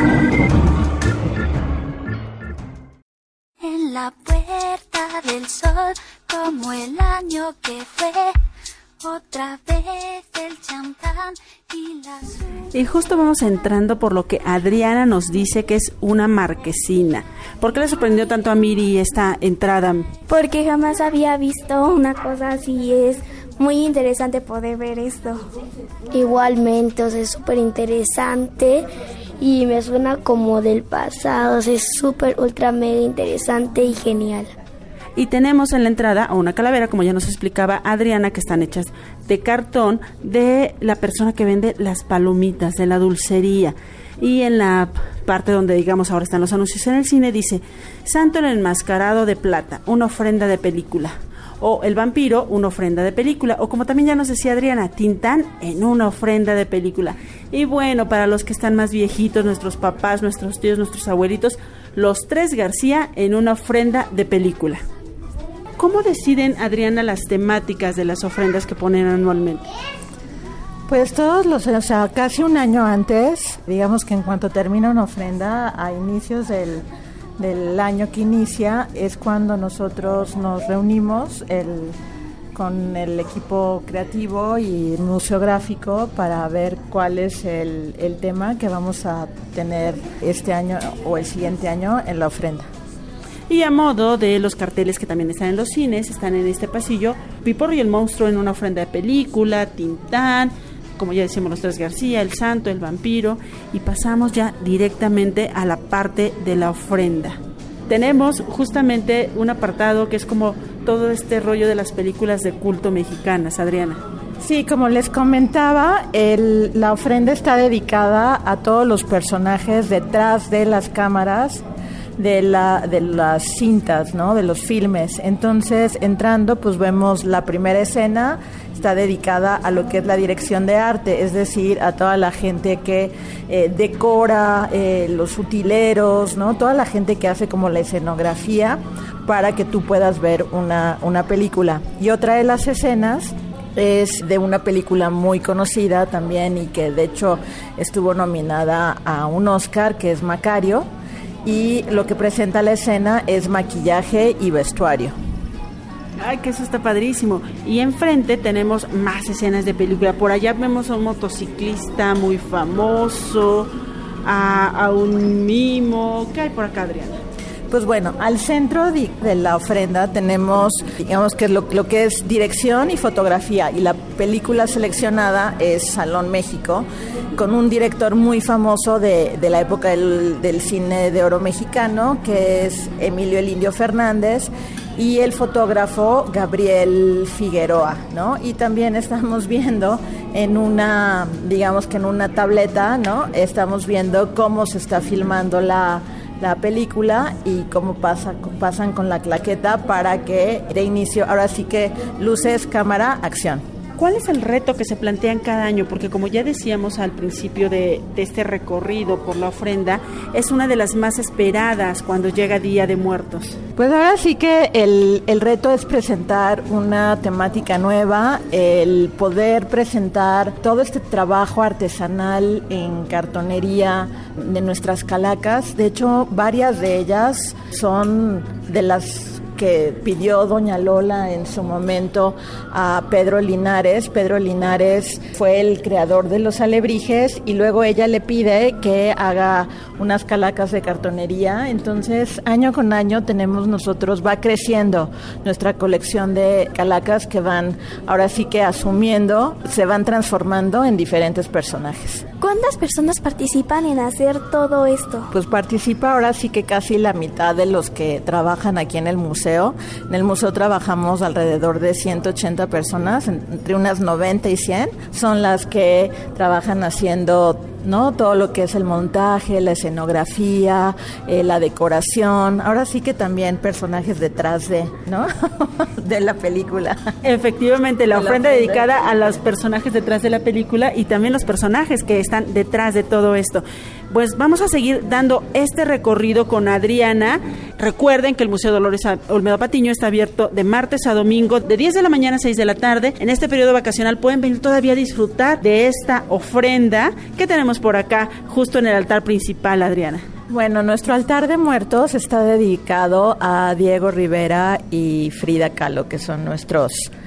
En la puerta del sol, como el año que fue, otra vez el champán y las Y justo vamos entrando por lo que Adriana nos dice que es una marquesina. ¿Por qué le sorprendió tanto a Miri esta entrada? Porque jamás había visto una cosa así. Es muy interesante poder ver esto. Igualmente, o sea, es súper interesante y me suena como del pasado, o sea, es súper, ultra, mega interesante y genial. Y tenemos en la entrada a una calavera, como ya nos explicaba Adriana, que están hechas de cartón de la persona que vende las palomitas, de la dulcería. Y en la parte donde, digamos, ahora están los anuncios en el cine, dice, Santo el enmascarado de plata, una ofrenda de película. O El vampiro, una ofrenda de película. O como también ya nos decía Adriana, Tintán en una ofrenda de película. Y bueno, para los que están más viejitos, nuestros papás, nuestros tíos, nuestros abuelitos, los tres García en una ofrenda de película. ¿Cómo deciden, Adriana, las temáticas de las ofrendas que ponen anualmente? Pues todos los, o sea, casi un año antes, digamos que en cuanto termina una ofrenda, a inicios del, del año que inicia, es cuando nosotros nos reunimos el, con el equipo creativo y museográfico para ver cuál es el, el tema que vamos a tener este año o el siguiente año en la ofrenda. Y a modo de los carteles que también están en los cines, están en este pasillo, Piporro y el monstruo en una ofrenda de película, Tintán, como ya decíamos los tres García, el santo, el vampiro, y pasamos ya directamente a la parte de la ofrenda. Tenemos justamente un apartado que es como todo este rollo de las películas de culto mexicanas, Adriana. Sí, como les comentaba, el, la ofrenda está dedicada a todos los personajes detrás de las cámaras de, la, de las cintas, ¿no? de los filmes. Entonces, entrando, pues vemos la primera escena, está dedicada a lo que es la dirección de arte, es decir, a toda la gente que eh, decora, eh, los utileros, ¿no? toda la gente que hace como la escenografía para que tú puedas ver una, una película. Y otra de las escenas es de una película muy conocida también y que de hecho estuvo nominada a un Oscar, que es Macario y lo que presenta la escena es maquillaje y vestuario. Ay, que eso está padrísimo. Y enfrente tenemos más escenas de película. Por allá vemos a un motociclista muy famoso, a, un mimo. ¿Qué hay por acá, Adriana? Pues bueno, al centro de, la ofrenda tenemos, digamos que lo, lo, que es dirección y fotografía. Y la película seleccionada es Salón México, con un director muy famoso de, la época del, del, cine de oro mexicano, que es Emilio El Indio Fernández, y el fotógrafo Gabriel Figueroa, ¿no? Y también estamos viendo en una, digamos que en una tableta, ¿no? Estamos viendo cómo se está filmando la la película y cómo pasa, pasan con la claqueta para que de inicio, ahora sí que luces, cámara, acción. ¿Cuál es el reto que se plantean cada año? Porque como ya decíamos al principio de, este recorrido por la ofrenda, es una de las más esperadas cuando llega Día de Muertos. Pues ahora sí que el, el reto es presentar una temática nueva, el poder presentar todo este trabajo artesanal en cartonería de nuestras calacas. De hecho, varias de ellas son de las que pidió doña Lola en su momento a Pedro Linares. Pedro Linares fue el creador de los alebrijes y luego ella le pide que haga unas calacas de cartonería. Entonces, año con año tenemos nosotros, va creciendo nuestra colección de calacas que van ahora sí que asumiendo, se van transformando en diferentes personajes. ¿Cuántas personas participan en hacer todo esto? Pues participa ahora sí que casi la mitad de los que trabajan aquí en el museo. En el museo trabajamos alrededor de 180 personas, entre unas 90 y 100. Son las que trabajan haciendo ¿no? Todo lo que es el montaje, la escenografía, eh, la decoración. Ahora sí que también personajes detrás de, ¿no? de la película. Efectivamente, la ofrenda la dedicada a los personajes detrás de la película y también los personajes que están detrás de todo esto. Pues vamos a seguir dando este recorrido con Adriana. Recuerden que el Museo Dolores Olmedo Patiño está abierto de martes a domingo, de 10 de la mañana a 6 de la tarde. En este periodo vacacional pueden venir todavía a disfrutar de esta ofrenda que tenemos por acá, justo en el altar principal, Adriana? Bueno, nuestro altar de muertos está dedicado a Diego Rivera y Frida Kahlo, que son nuestros